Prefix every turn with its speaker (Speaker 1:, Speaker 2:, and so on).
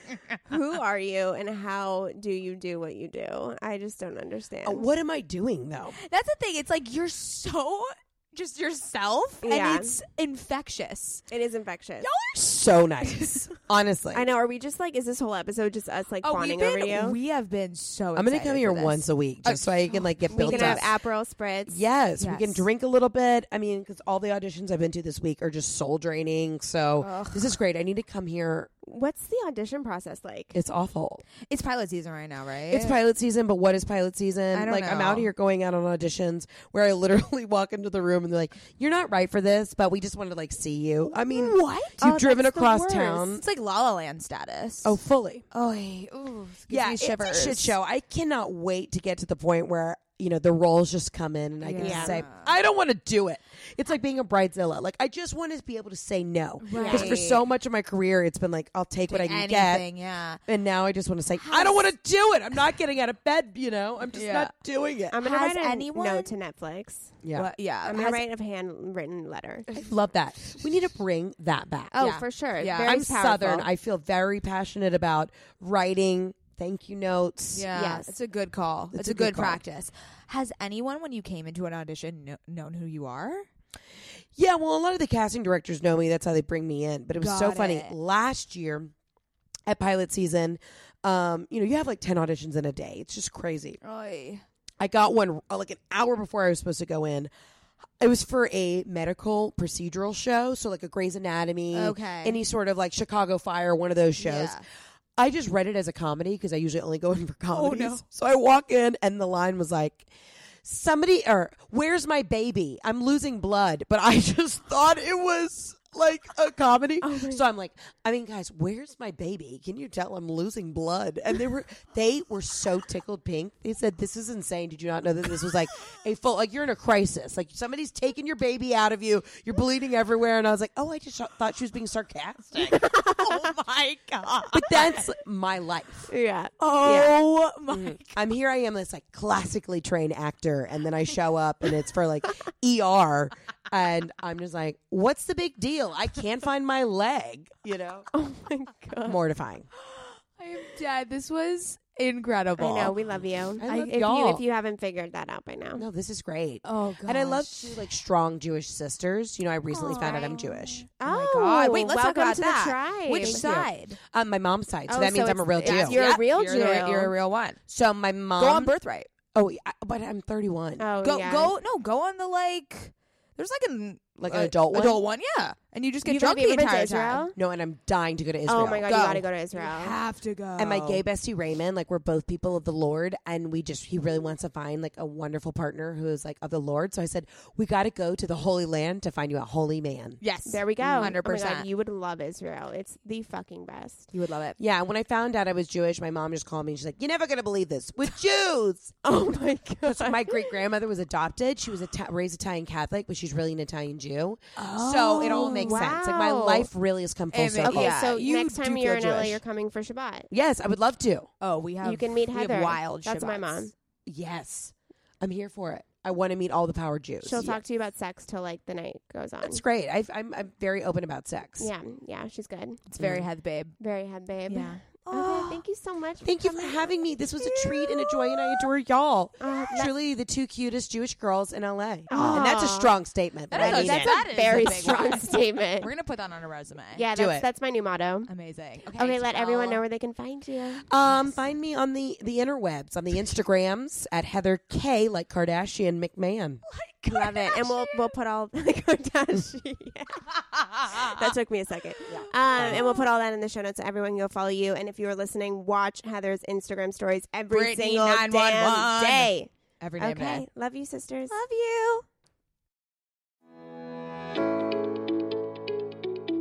Speaker 1: Who are you, and how do you do what you do? I just don't understand.
Speaker 2: Oh,
Speaker 3: Uh, what am I doing though?
Speaker 2: That's the thing. It's like you're so just yourself
Speaker 1: Yeah.
Speaker 2: and it's infectious.
Speaker 1: it is infectious.
Speaker 3: So nice, honestly.
Speaker 1: I know. Are we just like? Is this whole episode just us like fawning over you?
Speaker 2: we have Oh, been so
Speaker 3: I'm gonna
Speaker 2: excited
Speaker 3: come here
Speaker 2: for this.
Speaker 3: once a week just so I can like get
Speaker 1: we
Speaker 3: built
Speaker 1: can
Speaker 3: up.
Speaker 1: have Aperol spritz.
Speaker 3: Yes, we can
Speaker 2: Yes.
Speaker 3: drink a little bit. I mean, because all the auditions I've been to this week are just soul draining. So this is great. I need to come here.
Speaker 1: What's the audition process like?
Speaker 3: It's awful.
Speaker 2: It's pilot season right now, right?
Speaker 3: It's pilot season, but what is pilot season?
Speaker 2: I don't
Speaker 3: like, I'm
Speaker 2: know.
Speaker 3: out here going out on auditions where I literally walk into the room and they're like, "You're not right for this, but we just wanted to like see you." I mean,
Speaker 2: What?
Speaker 3: You've
Speaker 1: Oh,
Speaker 3: driven
Speaker 1: that's the
Speaker 3: across
Speaker 1: worst.
Speaker 3: town.
Speaker 2: It's like La La Land status.
Speaker 3: Oh, fully.
Speaker 2: oh, ooh, gives
Speaker 3: yeah,
Speaker 2: me
Speaker 3: it's
Speaker 2: shivers.
Speaker 3: a shit show. I cannot wait to get to the point where you know the roles just come in and I can
Speaker 1: Yeah.
Speaker 3: say I don't want to do it. It's like being a bridezilla. Like I just want to be able to say no because for
Speaker 2: Right.
Speaker 3: so much of my career it's been like I'll take what I can
Speaker 2: Anything,
Speaker 3: get.
Speaker 2: yeah.
Speaker 3: And now I just want to say I don't want to do it. I'm not getting out of bed. You know, I'm just
Speaker 2: Yeah.
Speaker 3: not doing it.
Speaker 1: I'm gonna
Speaker 2: Has
Speaker 1: write a
Speaker 2: anyone-
Speaker 1: note to Netflix.
Speaker 3: yeah,
Speaker 2: What- yeah.
Speaker 1: I'm
Speaker 2: Has-
Speaker 1: gonna write a handwritten letter.
Speaker 3: I love that. We need to bring that back.
Speaker 1: Oh,
Speaker 2: Yeah.
Speaker 1: for sure.
Speaker 2: Yeah.
Speaker 1: Very
Speaker 3: I'm
Speaker 1: powerful.
Speaker 3: southern. I feel very passionate about writing thank you notes.
Speaker 2: yeah,
Speaker 1: Yes.
Speaker 2: it's a good call. It's,
Speaker 3: a
Speaker 2: a,
Speaker 3: good
Speaker 2: good,
Speaker 3: call.
Speaker 2: practice. Has anyone, when you came into an audition, kno- known who you are?
Speaker 3: Yeah, well, a lot of the casting directors know me. That's how they bring me in. But it was so
Speaker 2: Got
Speaker 3: funny.
Speaker 2: it.
Speaker 3: Last year at pilot season, um, you know, you have like 10 auditions in a day. It's just crazy. I got one uh, like an hour before I was supposed to go in. It was for a medical procedural show. So, like a Grey's Anatomy,
Speaker 2: Okay.
Speaker 3: any sort of like Chicago Fire, one of those shows.
Speaker 2: Yeah.
Speaker 3: I just read it as a comedy because I usually only go in for comedies.
Speaker 2: no.
Speaker 3: So I walk in and the line was like, somebody or where's my baby? I'm losing blood. But I just thought it was like a comedy. so I'm like, I mean, guys, where's my baby? Can you tell I'm losing blood? And they were they were so tickled pink. They said, This is insane. Did you not know that this was like a full like you're in a crisis. Like somebody's taking your baby out of you. You're bleeding everywhere. And I was like, Oh, I just thought she was being sarcastic.
Speaker 2: oh my god!
Speaker 3: but that's my life.
Speaker 1: Yeah.
Speaker 2: Oh my!
Speaker 3: Mm-hmm. I'm here. I am this like classically trained actor, and then I show up, and it's for like ER, and I'm just like, "What's the big deal? I can't find my leg." You know,
Speaker 1: Oh my god.
Speaker 3: mortifying.
Speaker 2: I am dead. This was incredible.
Speaker 1: I know. We love you. I
Speaker 3: love
Speaker 1: if you
Speaker 3: y'all.
Speaker 1: if you haven't figured that out by now.
Speaker 3: No, this is great.
Speaker 2: Oh god!
Speaker 3: and I love two like strong Jewish sisters. You know, I recently found out I'm
Speaker 2: Aw.
Speaker 3: Jewish.
Speaker 1: Oh,
Speaker 2: God. Wait, let's talk
Speaker 1: welcome
Speaker 2: about
Speaker 1: to
Speaker 2: that.
Speaker 1: The tribe.
Speaker 2: Which
Speaker 3: Thank you.
Speaker 2: side?
Speaker 3: On Um, my mom's side, so
Speaker 1: Oh,
Speaker 3: that means
Speaker 1: so
Speaker 3: I'm a
Speaker 1: it's-
Speaker 3: real Jew.
Speaker 1: yeah,
Speaker 2: You're
Speaker 1: You're a real
Speaker 2: you're the-
Speaker 1: Jew.
Speaker 2: you're a real one.
Speaker 3: so my
Speaker 2: Go on Uh,
Speaker 3: mom.
Speaker 2: birthright.
Speaker 3: oh, yeah, but I'm 31.
Speaker 1: Oh,
Speaker 2: go
Speaker 1: yeah.
Speaker 2: go no go on the like. There's like an
Speaker 3: Like an adult one?
Speaker 2: adult one, yeah. And you just get
Speaker 1: You've
Speaker 2: drunk
Speaker 1: already
Speaker 2: the
Speaker 1: been to
Speaker 2: entire
Speaker 1: Israel?
Speaker 2: time.
Speaker 3: no, and I'm dying to go to Israel.
Speaker 1: Oh my god,
Speaker 2: Go.
Speaker 1: you gotta go to Israel.
Speaker 2: Have to go.
Speaker 3: And my
Speaker 1: Oh.
Speaker 3: gay bestie Raymond, like we're both people of the Lord, and we just he really wants to find like a wonderful partner who is like of the Lord. So I said, we got to go to the Holy Land to find you a holy man.
Speaker 2: Yes,
Speaker 1: There we go.
Speaker 2: Hundred
Speaker 1: Oh my god,
Speaker 2: percent.
Speaker 1: you would love Israel. It's the fucking best.
Speaker 2: You would love it.
Speaker 3: Yeah, when I found out I was Jewish, my mom just called me and she's like, "You're never gonna believe this. We're Jews." oh my god! my great grandmother was adopted. She was Ita- raised Italian Catholic, but she's really an Italian Jew. so it all
Speaker 1: Oh.
Speaker 3: makes sense. Like my
Speaker 1: wow.
Speaker 3: life really has come full
Speaker 2: It makes-
Speaker 3: circle.
Speaker 1: Okay,
Speaker 2: Yeah,
Speaker 1: so
Speaker 2: you
Speaker 1: next time
Speaker 2: do
Speaker 1: you're in
Speaker 2: feel
Speaker 1: LA,
Speaker 2: Jewish.
Speaker 1: you're coming for Shabbat.
Speaker 3: Yes, I would love to.
Speaker 2: Oh, we have.
Speaker 1: You can meet
Speaker 2: we have
Speaker 1: Heather.
Speaker 2: wild.
Speaker 1: That's my
Speaker 2: Shabbats.
Speaker 1: mom.
Speaker 3: Yes, I'm here for it. I want to meet all the power Jews.
Speaker 1: She'll talk to you about sex till like the night goes on.
Speaker 3: That's great. i I'm, I'm very open about sex.
Speaker 1: Yeah, yeah, she's good.
Speaker 2: It's very head babe.
Speaker 1: Very head babe.
Speaker 2: Yeah.
Speaker 1: Mm. Okay, thank you so much.
Speaker 3: Oh. Thank you for having me. This was a treat and a joy, and I adore y'all.
Speaker 2: Oh,
Speaker 1: Uh,
Speaker 3: Truly, the two cutest Jewish girls in LA. And that's a
Speaker 1: Aw.
Speaker 3: strong statement. but
Speaker 2: That
Speaker 3: I
Speaker 2: is
Speaker 3: mean
Speaker 2: a- that
Speaker 3: it.
Speaker 1: Oh, that's a
Speaker 2: is
Speaker 1: very
Speaker 2: a big
Speaker 1: strong
Speaker 2: one.
Speaker 1: statement.
Speaker 2: We're gonna put that on a resume.
Speaker 1: yeah,
Speaker 3: Do
Speaker 1: that's
Speaker 3: it.
Speaker 1: that's my new motto.
Speaker 2: Amazing. Okay,
Speaker 1: Okay, let everyone
Speaker 2: Janelle.
Speaker 1: know where they can find you.
Speaker 3: Um, find me on the the interwebs, on the Instagrams at Heather K, like Kardashian McMahon.
Speaker 1: Love it, and we'll we'll put all the Kardashian. that took me a second. um, and we'll put all that in the show notes so everyone can go follow you. And if you are listening, watch Heather's Instagram stories every
Speaker 2: Brittany
Speaker 1: single damn
Speaker 2: 911.
Speaker 1: day.
Speaker 2: Every damn day.
Speaker 1: Okay, love you, sisters.
Speaker 4: you.